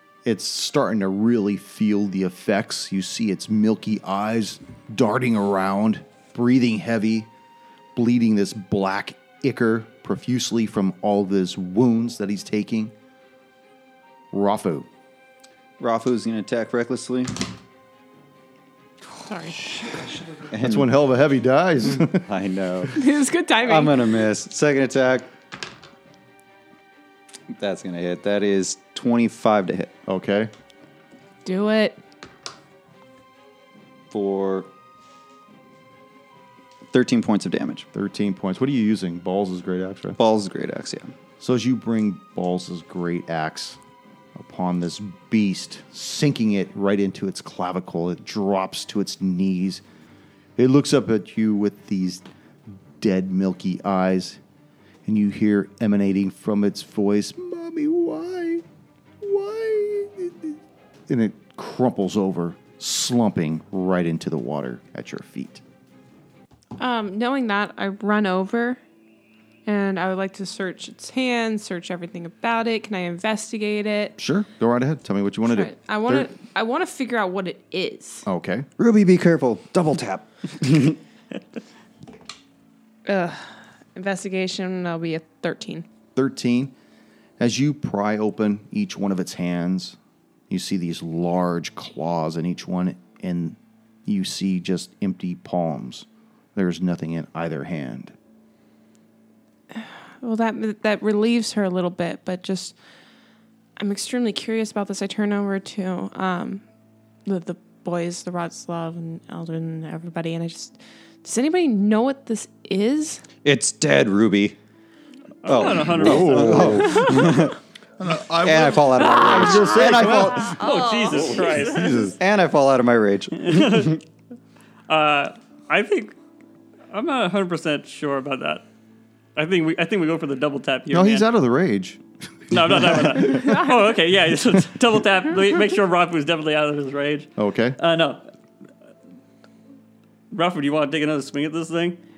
it's starting to really feel the effects. You see its milky eyes darting around, breathing heavy, bleeding this black ichor profusely from all these wounds that he's taking. Rafu. Rafu's gonna attack recklessly. Sorry. That's one hell of a heavy dies. I know. it was good timing. I'm gonna miss. Second attack. That's gonna hit. That is 25 to hit okay. Do it. for 13 points of damage. 13 points. What are you using? Balls is great axe, right? Ball's great axe, yeah. So as you bring Balls' great axe upon this beast, sinking it right into its clavicle, it drops to its knees. It looks up at you with these dead, milky eyes, and you hear emanating from its voice, Mommy, why? Why? And it crumples over, slumping right into the water at your feet. Um, knowing that, I run over and I would like to search its hands, search everything about it. Can I investigate it? Sure, go right ahead. Tell me what you want to do. Right. I want to. I want to figure out what it is. to. Okay. Ruby, be careful. Double tap. Investigation. I'll be a thirteen. 13. As you pry open each one of its hands, you see these large claws in each one, and you see just empty palms. There's nothing in either hand. Well, that that relieves her a little bit, but just I'm extremely curious about this. I turn over to um, the the boys, the Rodslav and Eldrin, and everybody, and I just does anybody know what this is? It's dead, Ruby. I'm not 100%. Oh, I And I would- fall out of my rage. and, I fall, Oh, Jesus Christ. and I fall out of my rage. I think I'm not 100 percent sure about that. I think we I think we go for the double tap here. No, Oh, he's man. out of the rage. No, I'm not talking about that. oh, okay, yeah. so double tap. Make make sure Rob was definitely out of his rage. Oh, Okay. Uh, no. Ralph, do you want to take another swing at this thing?